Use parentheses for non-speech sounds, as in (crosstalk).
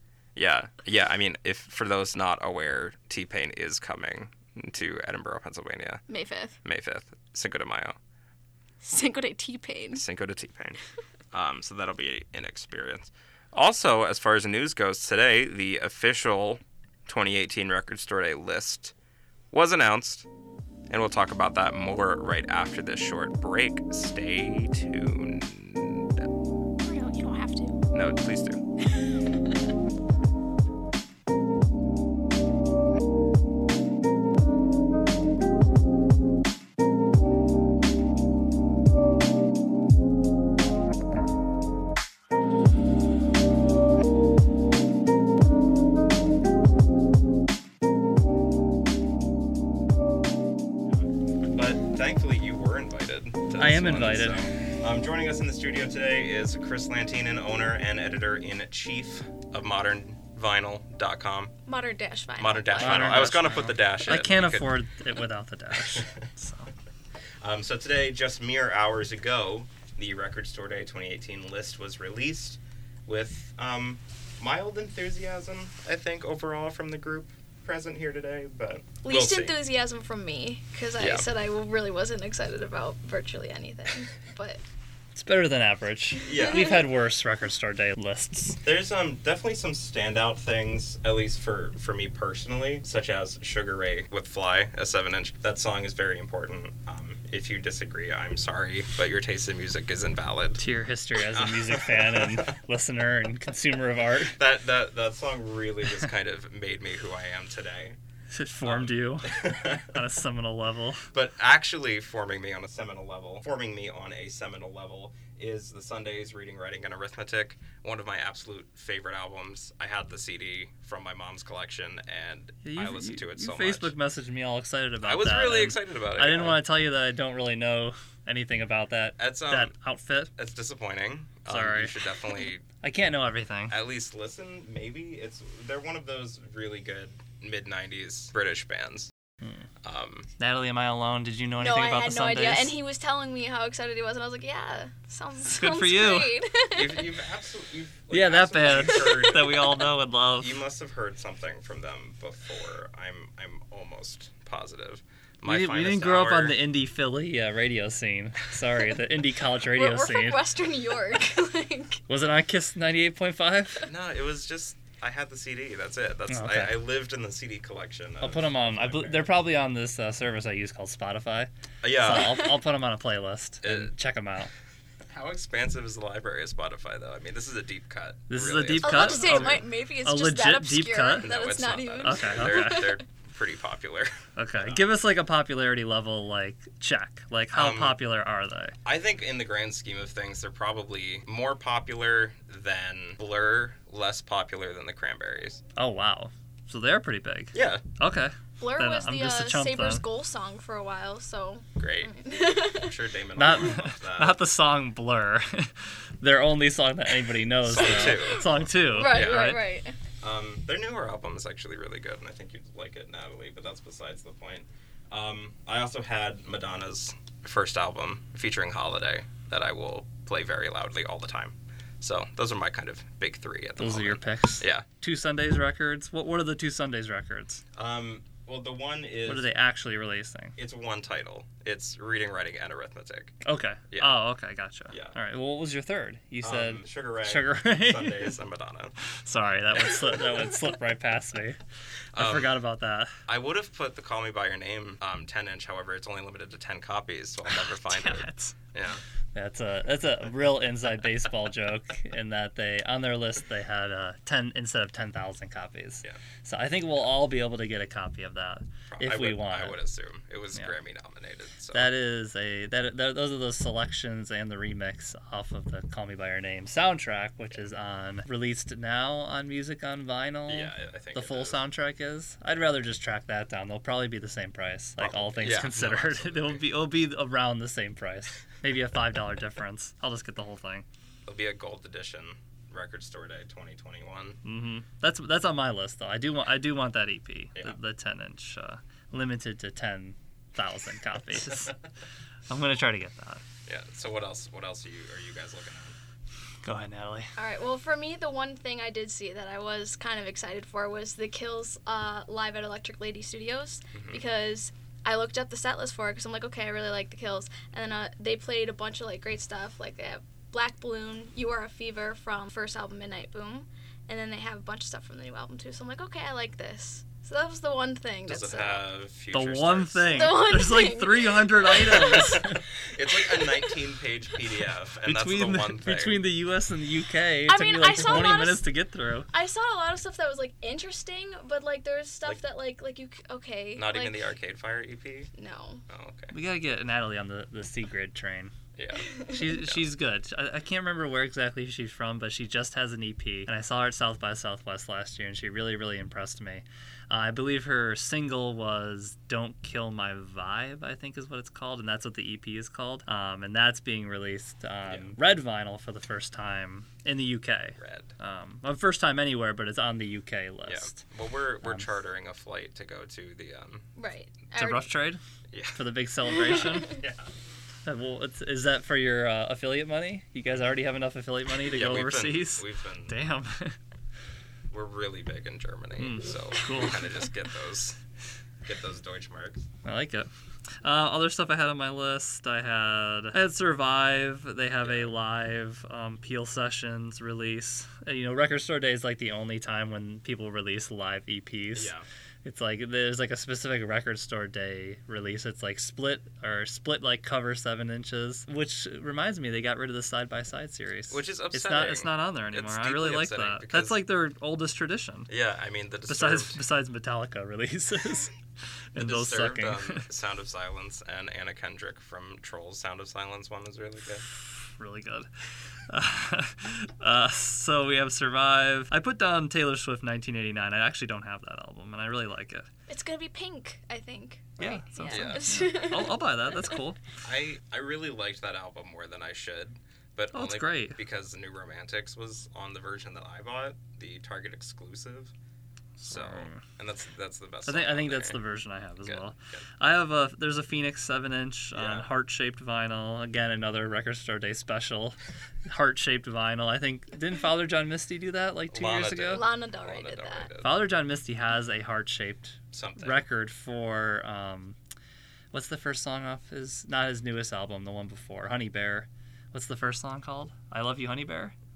yeah, yeah. I mean, if for those not aware, T Pain is coming to Edinburgh, Pennsylvania, May 5th. May fifth, Cinco de Mayo, (laughs) Cinco de T Pain. Cinco de T Pain. Um, so that'll be an experience. Also, as far as news goes, today the official 2018 Record Store Day list was announced, and we'll talk about that more right after this short break. Stay tuned. You don't- you don't have to. No, please do. But thankfully, you were invited. To I this am one, invited. so, um, joining us in the studio today is Chris Lantinen, owner and editor in chief of modernvinyl.com. Modern dash vinyl. Modern Dash Modern Vinyl. I was Dash going to put Vinyl. the dash in. I can't You could- afford it without the (laughs) dash. so. Um, so today, just mere hours ago, the Record Store Day 2018 list was released with um, mild enthusiasm, I think, overall from the group present here today. But we'll Least see. enthusiasm from me because I Yeah. said I really wasn't excited about virtually anything. (laughs) But It's better than average. Yeah. We've had worse record store day lists. There's um definitely some standout things, at least for for me personally, such as Sugar Ray with Fly, a seven inch. That song is very important. Um, if you disagree, I'm sorry, but your taste in music is invalid. To your history as a (laughs) music fan and listener and consumer of art, That that that song really just kind of made me who I am today. it (laughs) formed you on a seminal level. but actually forming me on a seminal level, forming me on a seminal level is the Sundays Reading, Writing, and Arithmetic, one of my absolute favorite albums. I had the CD from my mom's collection, and I listened to it you so Facebook much. messaged me all excited about I was that, really and excited about it. I didn't want to tell you that I don't really know anything about that That's um, that outfit. that's disappointing. Um, Sorry. you should definitely (laughs) I can't know everything. at least listen. Maybe it's they're one of those really good mid '90s British bands. Hmm. Um, Natalie, am I alone? Did you know no, anything I about had the no Sundays? idea. And he was telling me how excited he was, and I was like, "Yeah, sounds Good sounds for you. (laughs) (laughs) Great. you've, you've absolutely you've, like, yeah, that band absolutely heard- (laughs) (laughs) that we all know and love. You must have heard something from them before. I'm I'm almost positive. we, didn't- we Finest didn't grow up on Hour- the indie Philly uh, radio scene. (laughs) Sorry, the indie college radio we're, we're scene. from Western New York. (laughs) like, Was it on Kiss 98.5? No, it was just I had the CD. That's it. That's Oh, okay. I, I lived in the CD collection. I'll of- put them on. I bel they're probably on this uh, service I use called Spotify. So Yeah. I'll, I'll put them on a playlist and Uh, check them out. How expansive is the library of Spotify, though? I mean, this is a deep cut. This is a really. deep I was cut? about to say Oh, it might, maybe it's a just that legit deep obscure cut? Oh, that No, it's, not, that even. obscure. Okay, okay. They're, they're pretty popular. (laughs) Okay, give us like a popularity level like check. Like how Um, popular are they? I think, in the grand scheme of things, they're probably more popular than Blur, less popular than the Cranberries. Oh wow, so they're pretty big. Yeah, Okay, Blur Then was I'm the uh, just a chump Sabres then. goal song for a while, so (laughs) great. I'm sure (laughs) Damon not will love that. not the song Blur, (laughs) their only song that anybody knows. Song though. two. Song two. right, Yeah. right, right. Um, their newer album is actually really good, and I think you'd like it, Natalie. But that's besides the point. Um, I also had Madonna's first album featuring "Holiday" that I will play very loudly all the time. So those are my kind of big three at the Those are your moment. picks. yeah. Two Sundays records. What what are the two Sundays records? Um, well, the one is What are they actually releasing? it's one title. It's reading, writing, and arithmetic. Okay. Yeah. Oh, okay, gotcha. Yeah. All right. Well, what was your third? You said um, Sugar Ray, Sugar Ray. (laughs) Sundays, and Madonna. Sorry, that would slip, that would slip right past me. I Um, forgot about that. I would have put the "Call Me by Your Name" um, ten inch. However, it's only limited to ten copies, so I'll (laughs) never find Damn it. it. Yeah. That's a that's a real inside baseball joke in that they on their list they had uh, ten instead of ten thousand copies. Yeah. So I think we'll all be able to get a copy of that if I we would, want. I would assume it was Yeah. Grammy nominated. So. That is a that, that those are those selections and the remix off of the "Call Me by Your Name" soundtrack, which is on released now on music on vinyl. Yeah, I- I think the it full is. soundtrack is. I'd rather just track that down. They'll probably be the same price, like all Probably. things Oh, Yeah, no, considered. (laughs) it'll absolutely. be it'll be around the same price, maybe a five dollar difference. I'll just get the whole thing. It'll be a gold edition record store day 2021. hmm That's that's on my list though. I do want I do want that EP, Yeah. the, the ten inch, uh, limited to ten thousand copies. I'm gonna try to get that. (laughs) Yeah. So what else? What else are you are you guys looking at? Go ahead, Natalie. All right. Well, for me, the one thing I did see that I was kind of excited for was the Kills uh, live at Electric Lady Studios Mm-hmm. because I looked up the set list for it because I'm like, okay, I really like the Kills, and then uh, they played a bunch of like great stuff, like they have Black Balloon, You Are a Fever from first album Midnight Boom, and then they have a bunch of stuff from the new album too. So I'm like, okay, I like this. So that was the one thing. Does that's it uh, have future? the one stars? (laughs) thing. The one There's like thing. 300 (laughs) items It's like a 19 page PDF, and between that's the the, one thing. between the U.S. and the U.K. It I took mean, me I like saw a 20 lot of minutes s- to get through. I saw a lot of stuff that was like interesting, but like there was stuff Like- that like like you c- okay. Not even the like, Arcade Fire EP. No. Oh, okay. We gotta get Natalie on the the Sea Grid train. Yeah. (laughs) She's she's good. I, I can't remember where exactly she's from, but she just has an EP, and I saw her at South by Southwest last year, and she really really impressed me. Uh, I believe her single was "Don't Kill My Vibe," I think is what it's called, and that's what the EP is called. Um, and that's being released on Yeah. red vinyl for the first time in the UK. Red. Um, well, first time anywhere, but it's on the UK Yeah. list. Well, we're we're Um, chartering a flight to go to the um. Right. It's I a already- rough trade Yeah. for the big celebration. (laughs) Yeah. Uh, well, it's, is that for your uh, affiliate money? You guys already have enough affiliate money (laughs) to yeah, go we've overseas? Been, we've been. (laughs) Damn. We're really big in Germany, Mm. so (laughs) Cool. we kind of just get those get those Deutschmarks. I like it. Uh, other stuff I had on my list, I had I had Survive. They have a live um, Peel Sessions release. Uh, you know, Record Store Day is like the only time when people release live E EPs. Yeah. It's like there's like a specific record store day release. It's like split or split like cover seven inches, which reminds me they got rid of the side by side series. Which is It's not it's upsetting. not on there It's anymore. I really deeply like upsetting that. That's because- like their oldest tradition. Yeah, I mean the disturbed, Besides (laughs) besides (laughs) Metallica releases (laughs) the and those disturbed sucking. um, Sound of Silence and Anna Kendrick from Trolls Sound of Silence one is really good. (laughs) really good. (laughs) Uh, uh, so we have Survive. I put down Taylor Swift 1989. I actually don't have that album, and I really like it. It's gonna be pink, I think. Yeah, Right? (laughs) sounds like I'll, I'll buy that. That's cool. I I really liked that album more than I should, but Oh, it's only great. because New Romantics was on the version that I bought, the Target exclusive. So, Mm. and that's that's the best. I think song I think on that's the there. version I have as Good, well. good. I have a there's a Phoenix seven inch on Yeah. heart shaped vinyl. Again, another record store day special. heart shaped vinyl. I think didn't Father John Misty do that like two Lana years did. ago? Lana Del Rey Lana did Del Rey that. did Father John Misty has a heart shaped something. record for um, what's the first song off his not his newest album, the one before Honey Bear. What's the first song called? I love you, Honey Bear.